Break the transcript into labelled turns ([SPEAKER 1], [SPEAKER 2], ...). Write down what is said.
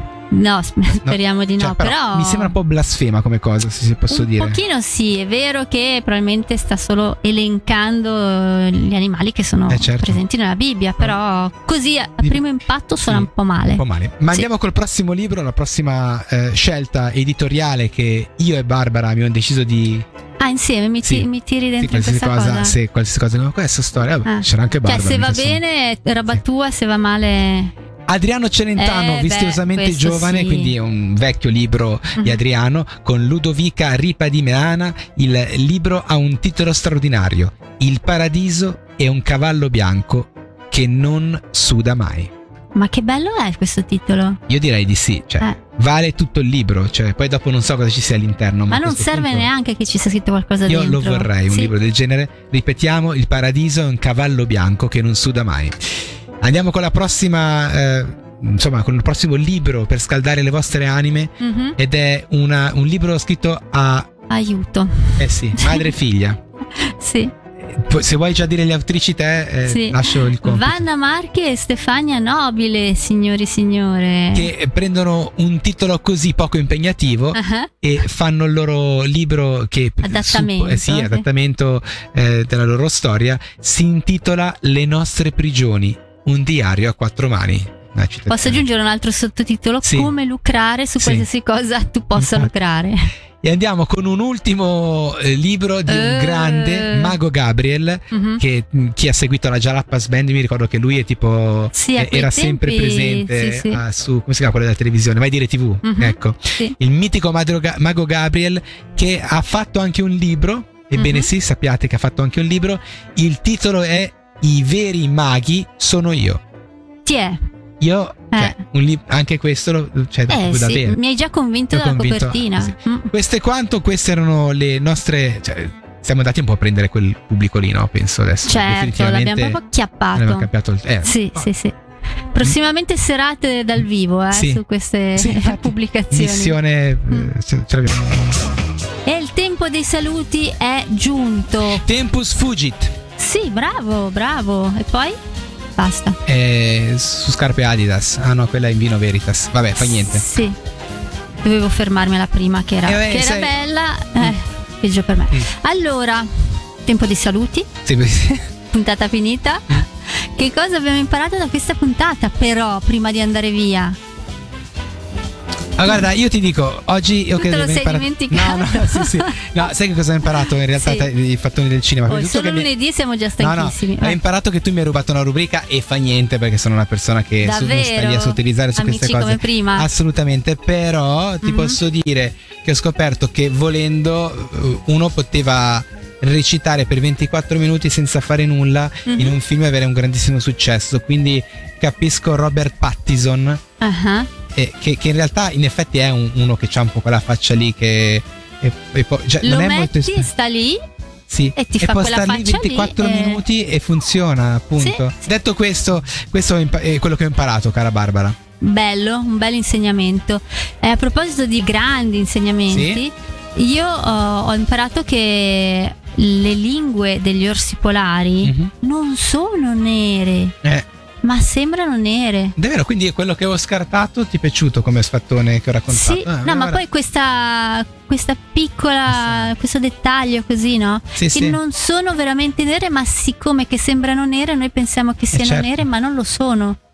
[SPEAKER 1] No, sp- speriamo di no,
[SPEAKER 2] cioè,
[SPEAKER 1] però,
[SPEAKER 2] mi sembra un po' blasfema come cosa, se si posso
[SPEAKER 1] un
[SPEAKER 2] dire.
[SPEAKER 1] pochino sì, è vero che probabilmente sta solo elencando eh, gli animali che sono
[SPEAKER 2] Eh, certo.
[SPEAKER 1] presenti nella Bibbia, però così a a
[SPEAKER 2] Di-
[SPEAKER 1] primo impatto suona
[SPEAKER 2] sì,
[SPEAKER 1] un po' male.
[SPEAKER 2] Un po' male. Ma
[SPEAKER 1] Sì.
[SPEAKER 2] andiamo col prossimo libro, la prossima eh, scelta editoriale che io e Barbara abbiamo deciso di.
[SPEAKER 1] Ah, insieme mi, ti-
[SPEAKER 2] Sì.
[SPEAKER 1] mi tiri
[SPEAKER 2] Sì,
[SPEAKER 1] dentro
[SPEAKER 2] qualsiasi
[SPEAKER 1] questa
[SPEAKER 2] cosa,
[SPEAKER 1] cosa.
[SPEAKER 2] Se qualsiasi cosa. No, questa storia. vabbè,
[SPEAKER 1] Ah.
[SPEAKER 2] C'era anche
[SPEAKER 1] Cioè,
[SPEAKER 2] Barbara.
[SPEAKER 1] se va
[SPEAKER 2] mica sono-
[SPEAKER 1] bene è roba
[SPEAKER 2] Sì.
[SPEAKER 1] tua, se va male...
[SPEAKER 2] Adriano Celentano,
[SPEAKER 1] Eh, beh,
[SPEAKER 2] visteriosamente
[SPEAKER 1] questo
[SPEAKER 2] giovane,
[SPEAKER 1] sì.
[SPEAKER 2] quindi è un vecchio libro di
[SPEAKER 1] Mhm.
[SPEAKER 2] Adriano, con Ludovica Ripa di Meana, il libro ha un titolo straordinario, Il paradiso è un cavallo bianco che non suda mai.
[SPEAKER 1] Ma che bello è questo titolo?
[SPEAKER 2] Io direi di sì, cioè,
[SPEAKER 1] Eh.
[SPEAKER 2] vale tutto il libro, cioè, poi dopo non so cosa ci sia all'interno. Ma,
[SPEAKER 1] Ma
[SPEAKER 2] a
[SPEAKER 1] non
[SPEAKER 2] questo
[SPEAKER 1] serve
[SPEAKER 2] punto
[SPEAKER 1] neanche che ci sia scritto qualcosa
[SPEAKER 2] Io
[SPEAKER 1] dentro.
[SPEAKER 2] lo vorrei, un
[SPEAKER 1] Sì.
[SPEAKER 2] libro del genere. Ripetiamo, il paradiso è un cavallo bianco che non suda mai. Andiamo con la prossima, eh, insomma, con il prossimo libro per scaldare le vostre anime
[SPEAKER 1] Mhm.
[SPEAKER 2] ed è una- un libro scritto a,
[SPEAKER 1] Aiuto.
[SPEAKER 2] eh sì, madre e figlia.
[SPEAKER 1] Sì.
[SPEAKER 2] Pu- Se vuoi già dire le autrici te, eh,
[SPEAKER 1] Sì.
[SPEAKER 2] lascio il compito.
[SPEAKER 1] Vanna Marchi e Stefania Nobile, signori signore.
[SPEAKER 2] Che prendono un titolo così poco impegnativo
[SPEAKER 1] Ah,
[SPEAKER 2] e fanno il loro libro che
[SPEAKER 1] Adattamento,
[SPEAKER 2] eh, sì,
[SPEAKER 1] sì.
[SPEAKER 2] adattamento eh, della loro storia si intitola Le nostre prigioni un diario a quattro mani Una citazione.
[SPEAKER 1] Posso aggiungere un altro sottotitolo?
[SPEAKER 2] Sì.
[SPEAKER 1] Come lucrare su
[SPEAKER 2] Sì.
[SPEAKER 1] qualsiasi cosa tu possa
[SPEAKER 2] Infatti.
[SPEAKER 1] lucrare.
[SPEAKER 2] e andiamo con un ultimo eh, libro di un
[SPEAKER 1] Eh.
[SPEAKER 2] grande Mago Gabriel
[SPEAKER 1] Mhm.
[SPEAKER 2] che mh, chi ha seguito la Jalappas Band mi ricordo che lui è tipo
[SPEAKER 1] Sì, a
[SPEAKER 2] eh,
[SPEAKER 1] quei
[SPEAKER 2] era
[SPEAKER 1] tempi,
[SPEAKER 2] sempre presente
[SPEAKER 1] sì, sì.
[SPEAKER 2] ah, su come si chiama quella della televisione vai dire tv
[SPEAKER 1] Mhm.
[SPEAKER 2] ecco
[SPEAKER 1] Sì.
[SPEAKER 2] il mitico Madro Ga- mago Gabriel che ha fatto anche un libro. Ebbene
[SPEAKER 1] Mhm.
[SPEAKER 2] sì, sappiate che ha fatto anche un libro. Il titolo è I veri maghi sono io.
[SPEAKER 1] Ti è.
[SPEAKER 2] Io, cioè, un lib- anche questo lo, cioè, da,
[SPEAKER 1] Eh
[SPEAKER 2] da
[SPEAKER 1] sì,
[SPEAKER 2] bere.
[SPEAKER 1] mi hai già convinto
[SPEAKER 2] Io
[SPEAKER 1] dalla
[SPEAKER 2] convinto-
[SPEAKER 1] copertina.
[SPEAKER 2] sì.
[SPEAKER 1] Mm.
[SPEAKER 2] Questo è quanto, queste erano le nostre... Cioè, siamo andati un po' a prendere quel pubblico lì, no? Penso adesso.
[SPEAKER 1] Certo, l'abbiamo
[SPEAKER 2] Definitivamente
[SPEAKER 1] proprio acchiappato.
[SPEAKER 2] abbiamo cambiato il... eh,
[SPEAKER 1] Sì,
[SPEAKER 2] no.
[SPEAKER 1] sì, sì. Prossimamente serate dal vivo eh,
[SPEAKER 2] Sì.
[SPEAKER 1] su queste
[SPEAKER 2] Sì, infatti,
[SPEAKER 1] pubblicazioni.
[SPEAKER 2] Missione... eh,
[SPEAKER 1] Mm.
[SPEAKER 2] ce- ce l'abbiamo.
[SPEAKER 1] E il tempo dei saluti è giunto.
[SPEAKER 2] Tempus Fugit.
[SPEAKER 1] Sì, bravo, bravo. E poi? Basta.
[SPEAKER 2] eh, su scarpe Adidas. Ah no, quella è in vino Veritas. Vabbè, fa niente.
[SPEAKER 1] Sì. Dovevo fermarmi alla prima che era,
[SPEAKER 2] Eh, beh,
[SPEAKER 1] che era
[SPEAKER 2] sai-
[SPEAKER 1] bella. Eh, peggio per me.
[SPEAKER 2] Mm.
[SPEAKER 1] Allora, tempo dei saluti,
[SPEAKER 2] Sì, sì.
[SPEAKER 1] puntata finita.
[SPEAKER 2] Mm.
[SPEAKER 1] Che cosa abbiamo imparato da questa puntata? Però, prima di andare via,
[SPEAKER 2] Ah, guarda, io ti dico, oggi io
[SPEAKER 1] Tu te
[SPEAKER 2] credo
[SPEAKER 1] lo
[SPEAKER 2] di aver
[SPEAKER 1] sei
[SPEAKER 2] imparato- No, no,
[SPEAKER 1] dimenticato.
[SPEAKER 2] sì, sì. No, sai che cosa ho imparato in realtà
[SPEAKER 1] Sì.
[SPEAKER 2] dai- dei fattoni del cinema?
[SPEAKER 1] oh,
[SPEAKER 2] Tutto
[SPEAKER 1] solo
[SPEAKER 2] che mi-
[SPEAKER 1] lunedì siamo già
[SPEAKER 2] No, no,
[SPEAKER 1] stanchissimi.
[SPEAKER 2] ho
[SPEAKER 1] Eh.
[SPEAKER 2] imparato che tu mi hai rubato una rubrica e fa niente perché sono una persona che su- non sta lì a
[SPEAKER 1] Davvero?
[SPEAKER 2] sottilizzare su
[SPEAKER 1] Amici
[SPEAKER 2] queste cose. Ah,
[SPEAKER 1] come prima.
[SPEAKER 2] Assolutamente, però ti
[SPEAKER 1] Mhm.
[SPEAKER 2] posso dire che ho scoperto che volendo eh, uno poteva recitare per 24 minuti senza fare nulla
[SPEAKER 1] Mhm.
[SPEAKER 2] in un film e avere un grandissimo successo, quindi capisco Robert Pattinson
[SPEAKER 1] Ah,
[SPEAKER 2] eh, che, che in realtà in effetti è un- uno che ha un po' quella faccia lì che e- e poi- cioè,
[SPEAKER 1] Lo
[SPEAKER 2] non è molto
[SPEAKER 1] metti,
[SPEAKER 2] esp-
[SPEAKER 1] sta lì.
[SPEAKER 2] sì.
[SPEAKER 1] e ti fa
[SPEAKER 2] può
[SPEAKER 1] quella
[SPEAKER 2] star lì
[SPEAKER 1] faccia lì,
[SPEAKER 2] 24
[SPEAKER 1] eh.
[SPEAKER 2] minuti e funziona appunto
[SPEAKER 1] Sì, sì.
[SPEAKER 2] detto questo questo è impa- è quello che ho imparato cara Barbara
[SPEAKER 1] Bello, un bel insegnamento. E a proposito di grandi insegnamenti, io eh, ho, ho imparato che le lingue degli orsi polari
[SPEAKER 2] Mhm.
[SPEAKER 1] non sono nere,
[SPEAKER 2] Eh,
[SPEAKER 1] ma sembrano nere.
[SPEAKER 2] davvero quindi è quello che avevo scartato ti è piaciuto come sfattone che ho raccontato
[SPEAKER 1] Sì,
[SPEAKER 2] Eh,
[SPEAKER 1] no, ma
[SPEAKER 2] guarda.
[SPEAKER 1] poi questa, questa piccola, questo dettaglio così, no?
[SPEAKER 2] sì,
[SPEAKER 1] Che
[SPEAKER 2] Eh, sì.
[SPEAKER 1] non sono veramente nere, ma siccome che sembrano nere, noi pensiamo che siano
[SPEAKER 2] certo.
[SPEAKER 1] nere, ma non lo sono.